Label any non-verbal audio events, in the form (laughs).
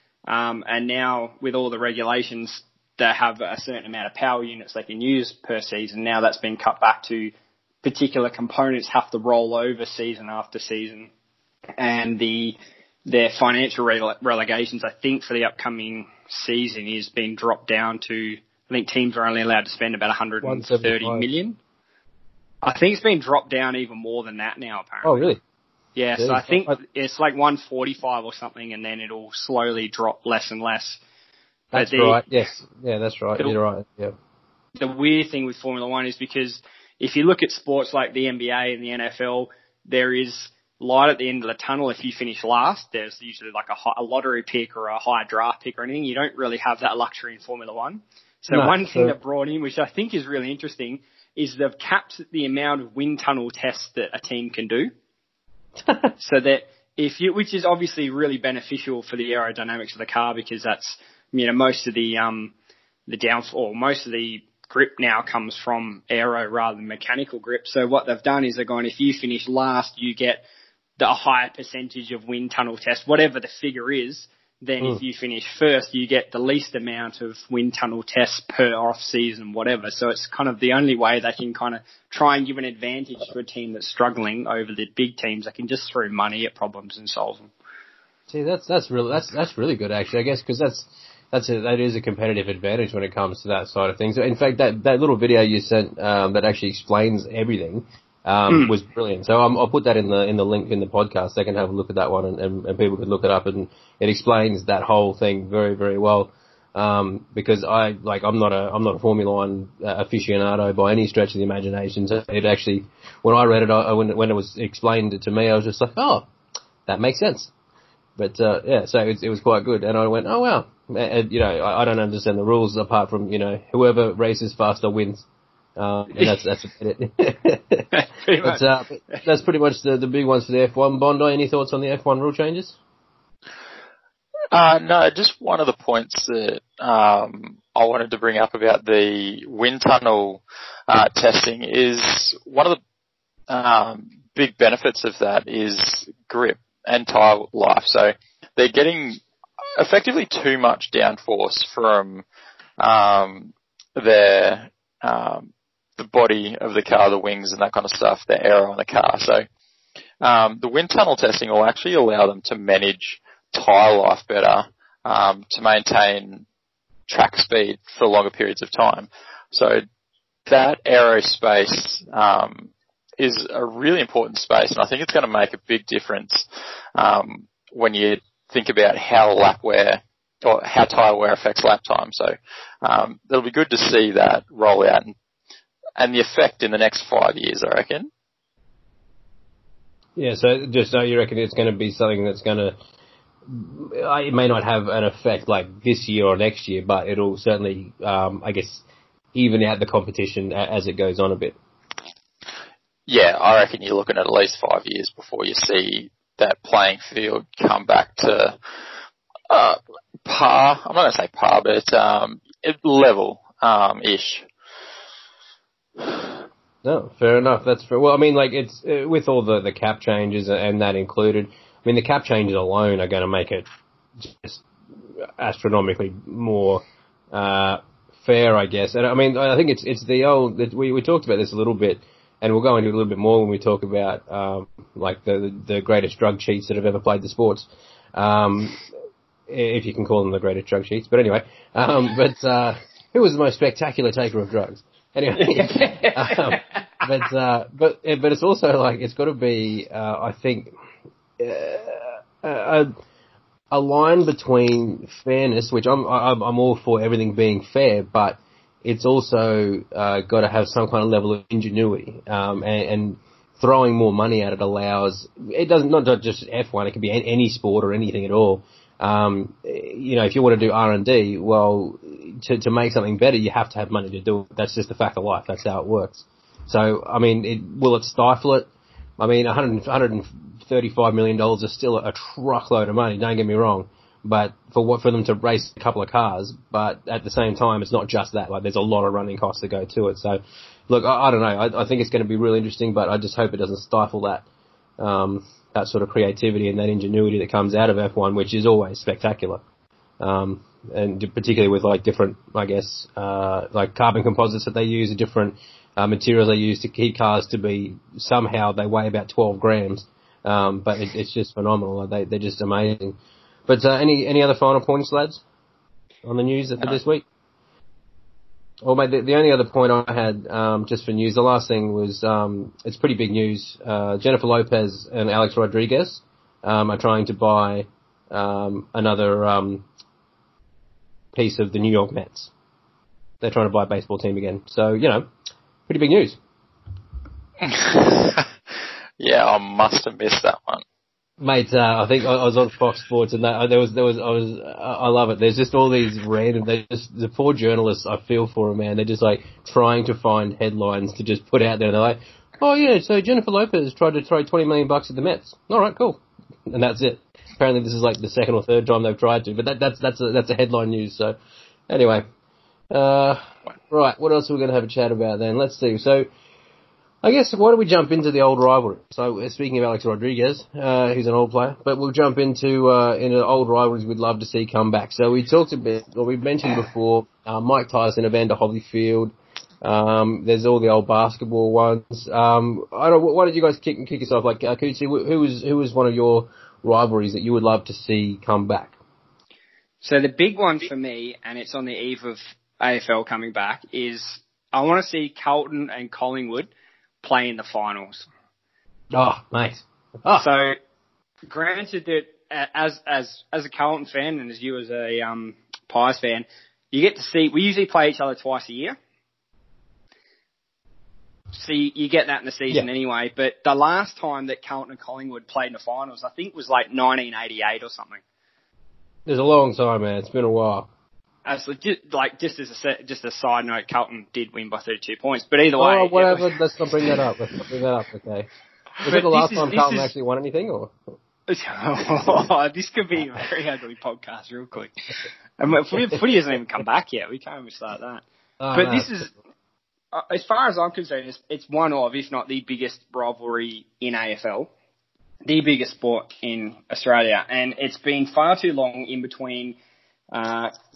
Um, and now with all the regulations that have a certain amount of power units they can use per season, now that's been cut back to particular components have to roll over season after season. And the, their financial rele- relegations, I think for the upcoming season is being dropped down to, I think teams are only allowed to spend about 130 million. I think it's been dropped down even more than that now, apparently. Oh, really? Yeah, so I think it's like 145 or something, and then it'll slowly drop less and less. That's the, right. Yes. Yeah, that's right. You're right. Yeah. The weird thing with Formula One is because if you look at sports like the NBA and the NFL, there is light at the end of the tunnel if you finish last. There's usually like a, high, a lottery pick or a high draft pick or anything. You don't really have that luxury in Formula One. So no, one thing that brought in, which I think is really interesting, is they've capped the amount of wind tunnel tests that a team can do. (laughs) so that if you, which is obviously really beneficial for the aerodynamics of the car because that's, you know, most of the, um, the downfall, most of the grip now comes from aero rather than mechanical grip. So what they've done is they're going, if you finish last, you get the higher percentage of wind tunnel test, whatever the figure is, then mm. if you finish first, you get the least amount of wind tunnel tests per off season, whatever. So it's kind of the only way they can kind of try and give an advantage to a team that's struggling over the big teams. They can just throw money at problems and solve them. See, that's that's really that's that's really good actually. I guess because that's that's a, that is a competitive advantage when it comes to that side of things. In fact, that that little video you sent um, that actually explains everything um, mm. was brilliant. So um, I'll put that in the in the link in the podcast. They can have a look at that one, and, and, and people can look it up, and it explains that whole thing very very well. Um, because I like I'm not a I'm not a Formula One uh, aficionado by any stretch of the imagination. So it actually, when I read it, I, when when it was explained to me, I was just like, oh, that makes sense. But uh, yeah, so it, it was quite good, and I went, oh wow, and, you know, I, I don't understand the rules apart from you know whoever races faster wins. Um, (laughs) and that's that's it. (laughs) but, uh, that's pretty much the, the big ones for the F1. Bondi, any thoughts on the F1 rule changes? Uh, no, just one of the points that um, I wanted to bring up about the wind tunnel uh, testing is one of the um, big benefits of that is grip and tire life. So they're getting effectively too much downforce from um, their um, the body of the car, the wings and that kind of stuff, the aero on the car. So um, the wind tunnel testing will actually allow them to manage tyre life better um, to maintain track speed for longer periods of time. So that aerospace um, is a really important space, and I think it's going to make a big difference um, when you think about how lap wear or how tyre wear affects lap time. So um, it'll be good to see that roll out and and the effect in the next five years, I reckon. Yeah, so just so you reckon it's going to be something that's going to, it may not have an effect like this year or next year, but it'll certainly, um, I guess, even out the competition as it goes on a bit. Yeah, I reckon you're looking at at least five years before you see that playing field come back to uh, par. I'm not going to say par, but um, level um, ish. No, fair enough. That's fair. Well, I mean, like it's uh, with all the the cap changes and that included. I mean, the cap changes alone are going to make it just astronomically more uh, fair, I guess. And I mean, I think it's it's the old. We we talked about this a little bit, and we'll go into it a little bit more when we talk about um, like the the greatest drug cheats that have ever played the sports. Um, if you can call them the greatest drug cheats, but anyway, um, but uh, who was the most spectacular taker of drugs? Anyway, (laughs) um, but uh, but but it's also like it's got to be. Uh, I think uh, a, a line between fairness, which I'm I'm, I'm all for everything being fair, but it's also uh, got to have some kind of level of ingenuity, um, and, and throwing more money at it allows it doesn't not just F1. It can be any sport or anything at all. Um, you know, if you want to do R and D, well, to to make something better, you have to have money to do it. That's just the fact of life. That's how it works. So, I mean, it, will it stifle it? I mean, 100, 135 million dollars is still a truckload of money. Don't get me wrong, but for what for them to race a couple of cars, but at the same time, it's not just that. Like, there's a lot of running costs that go to it. So, look, I, I don't know. I, I think it's going to be really interesting, but I just hope it doesn't stifle that. Um, that sort of creativity and that ingenuity that comes out of F1, which is always spectacular. Um, and particularly with like different, I guess, uh, like carbon composites that they use, different uh, materials they use to keep cars to be somehow they weigh about 12 grams. Um, but it, it's just phenomenal. They, they're just amazing. But uh, any any other final points, lads, on the news for this week? Well, mate, the, the, only other point I had um, just for news, the last thing was um, it's pretty big news. Uh, Jennifer Lopez and Alex Rodriguez um, are trying to buy um, another um, piece of the New York Mets. They're trying to buy a baseball team again. So you know, pretty big news. (laughs) yeah, I must have missed that one. Mate, uh, I think I, was on Fox Sports and that, uh, there was, there was, I was, I love it. There's just all these random, they just, the poor journalists, I feel for them, man. They're just like trying to find headlines to just put out there. And they're like, oh yeah, so Jennifer Lopez tried to throw 20 million bucks at the Mets. Alright, cool. And that's it. Apparently this is like the second or third time they've tried to, but that, that's, that's a, that's a headline news. So anyway, uh, right, what else are we going to have a chat about then? Let's see. So, I guess why don't we jump into the old rivalry? So uh, speaking of Alex Rodriguez, uh, who's an old player, but we'll jump into uh, into old rivalries we'd love to see come back. So we talked a bit, or we mentioned before, uh, Mike Tyson, Evander Holyfield. Um, there's all the old basketball ones. Um, I don't. Why did you guys kick kick us off? Like uh, Cootsie, who was who was one of your rivalries that you would love to see come back? So the big one for me, and it's on the eve of AFL coming back, is I want to see Carlton and Collingwood play in the finals. Oh, nice. Oh. So, granted that as as as a Carlton fan and as you as a um, Pies fan, you get to see. We usually play each other twice a year. See, you get that in the season yeah. anyway. But the last time that Carlton and Collingwood played in the finals, I think was like 1988 or something. It's a long time, man. It's been a while. Absolutely. Just, like just as a just a side note, Carlton did win by 32 points, but either way. Oh, whatever. Was... Let's not bring that up. Let's not bring that up. Okay. (laughs) Was it the last is, time Carlton is... actually won anything, or? oh, (laughs) this could be a very ugly podcast, real quick. And footy hasn't even come back yet. We can't even start that. Oh, but no. this is, as far as I'm concerned, it's, it's one of, if not the biggest rivalry in AFL, the biggest sport in Australia, and it's been far too long in between uh,